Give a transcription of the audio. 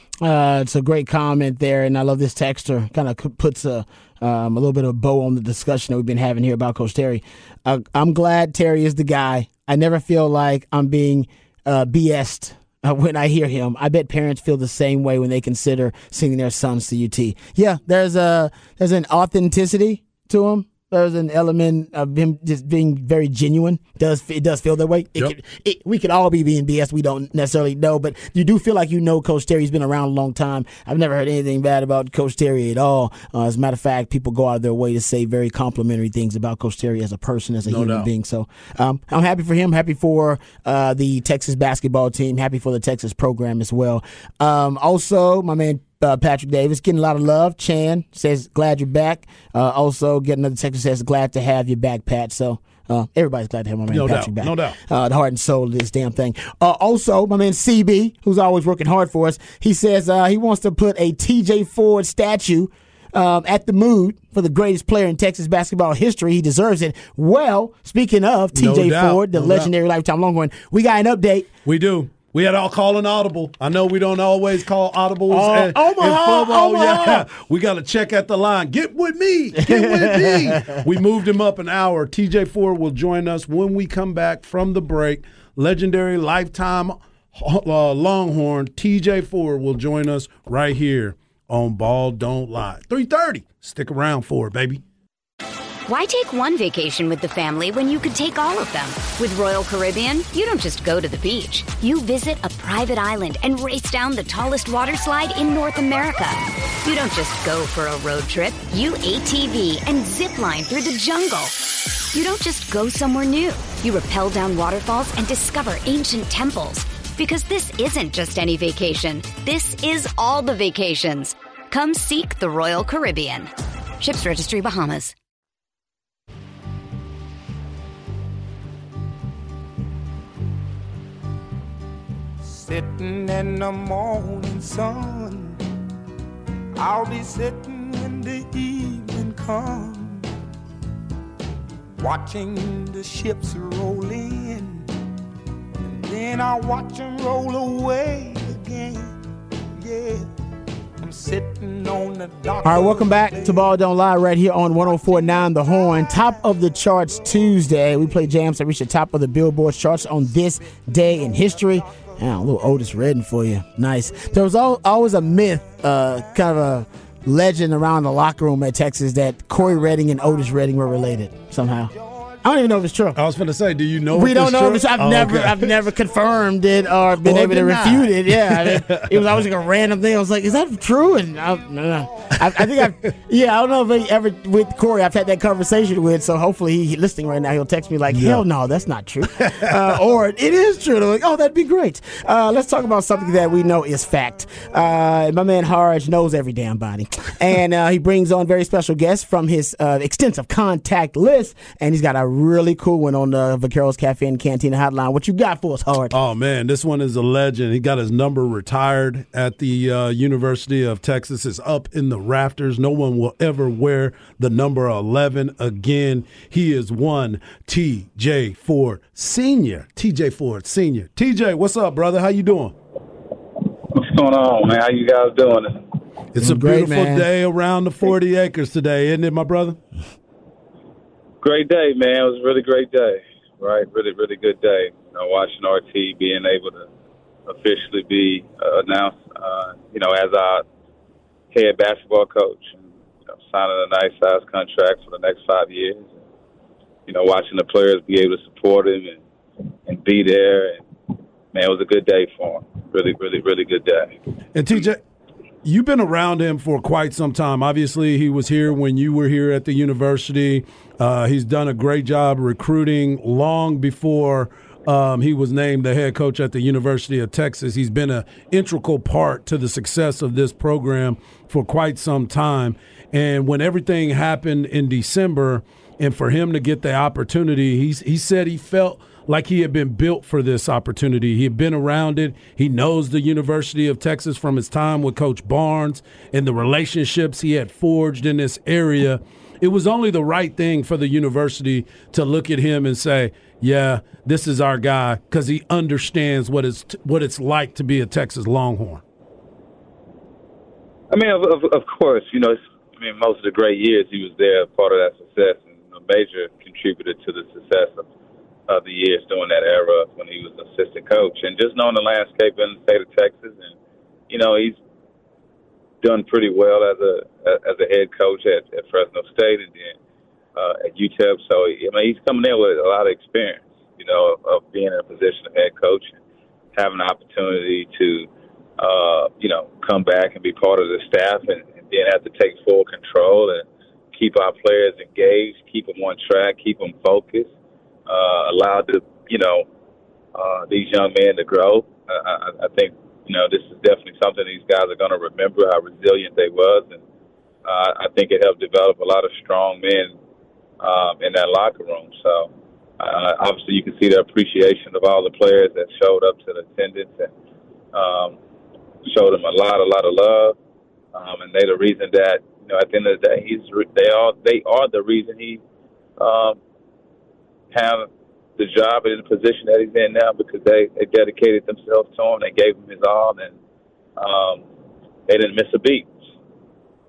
Uh, it's a great comment there, and I love this texture. Kind of puts a um, a little bit of a bow on the discussion that we've been having here about Coach Terry. Uh, I'm glad Terry is the guy. I never feel like I'm being uh, BS'd uh, when I hear him. I bet parents feel the same way when they consider sending their sons to UT. Yeah, there's a there's an authenticity to him there's an element of him just being very genuine. Does it does feel that way? It Yep. could, it, we could all be being BS. We don't necessarily know, but you do feel like you know Coach Terry's been around a long time. I've never heard anything bad about Coach Terry at all. Uh, as a matter of fact, people go out of their way to say very complimentary things about Coach Terry as a person, as a human doubt. being. So um, I'm happy for him. Happy for uh, the Texas basketball team. Happy for the Texas program as well. Um, also, my man uh, Patrick Davis getting a lot of love. Chan says glad you're back. Uh, also, get another text that says glad to have you back, Pat. So. Uh, everybody's glad to have my man No Patrick doubt, back. no doubt. Uh, the heart and soul of this damn thing. Uh, also, my man CB, who's always working hard for us, he says uh, he wants to put a TJ Ford statue um, at the mood for the greatest player in Texas basketball history. He deserves it. Well, speaking of TJ doubt, Ford, the no doubt. legendary lifetime Longhorn, we got an update. We do. We had all call an audible. I know we don't always call audibles Oh, in, in Omaha, football. Omaha. Yeah, we got to check at the line. Get with me. Get with me. we moved him up an hour. TJ Ford will join us when we come back from the break. Legendary lifetime uh, Longhorn TJ Ford will join us right here on Ball Don't Lie. 3:30. Stick around for it, baby. Why take one vacation with the family when you could take all of them? With Royal Caribbean, you don't just go to the beach. You visit a private island and race down the tallest water slide in North America. You don't just go for a road trip. You ATV and zip line through the jungle. You don't just go somewhere new. You rappel down waterfalls and discover ancient temples. Because this isn't just any vacation. This is all the vacations. Come seek the Royal Caribbean. Ships Registry Bahamas. Sitting in the morning sun. I'll be sitting when the evening comes. Watching the ships roll in. And then I'll watch them roll away again. Yeah. I'm sitting on the dock. All right, welcome back to Ball Don't Lie right here on 1049 The Horn. Top of the charts Tuesday. We play jams that reach the top of the Billboard charts on this day in history. Yeah, a little Otis Redding for you. Nice. There was al- always a myth, uh, kind of a legend around the locker room at Texas that Cory Redding and Otis Redding were related somehow. I don't even know if it's true. I was going to say, do you know? We if don't it's know true? if it's, I've Oh, never okay. I've never confirmed it or been Or able to denied. refute it. Yeah, I mean, it was always like a random thing. I was like, is that true? And I, no, no. I, I think I've yeah, I don't know if he ever with Cory I've had that conversation with. So hopefully he, he listening right now. He'll text me like, hell no, that's not true, uh, or it is true. And I'm like, oh, that'd be great. Uh, let's talk about something that we know is fact. Uh, my man Harge knows every damn body, and uh, he brings on very special guests from his uh, extensive contact list, and he's got a really cool one on the Vaqueros Cafe and Cantina hotline. What you got for us, Hard? Oh man, this one is a legend. He got his number retired at the uh, University of Texas. It's up in the rafters. No one will ever wear the number eleven again. He is one T.J. Ford Senior. T.J. Ford Senior. T.J., what's up, brother? How you doing? What's going on, man? How you guys doing? It's a Great, beautiful man. day around the forty acres today, isn't it, my brother? Great day, man. It was a really great day, right? Really, really good day. You know, watching RT being able to officially be uh, announced, uh, you know, as our head basketball coach, and, you know, signing a nice size contract for the next five years. You know, watching the players be able to support him and and be there, and man, it was a good day for him. Really, really, really good day. And TJ, you've been around him for quite some time. Obviously, he was here when you were here at the university. Uh, he's done a great job recruiting long before um, he was named the head coach at the University of Texas. He's been an integral part to the success of this program for quite some time. And when everything happened in December, and for him to get the opportunity, he's, he said he felt like he had been built for this opportunity. He had been around it. He knows the University of Texas from his time with Coach Barnes and the relationships he had forged in this area. It was only the right thing for the university to look at him and say, "Yeah, this is our guy," because he understands what it's what it's like to be a Texas Longhorn. I mean, of, of, of course, you know, I mean, most of the great years he was there, part of that success, and a major contributor to the success of, of the years during that era when he was assistant coach. And just knowing the landscape in the state of Texas, and you know, he's done pretty well as a as a head coach at, at Fresno State and then uh, at UTEP. So I mean, he's coming in with a lot of experience, you know, of, of being in a position of head coach and having an opportunity to, uh, you know, come back and be part of the staff and, and then have to take full control and keep our players engaged, keep them on track, keep them focused, uh, allow the, you know, uh, these young men to grow. Uh, I, I think you know this is definitely something these guys are going to remember how resilient they was, and uh, I think it helped develop a lot of strong men um, in that locker room. So uh, obviously, you can see the appreciation of all the players that showed up to the attendance and um, showed them a lot, a lot of love, um, and they the reason that you know, at the end of the day, he's they are they are the reason he um, have the job and the position that he's in now because they they dedicated themselves to him. They gave him his all, and um, they didn't miss a beat.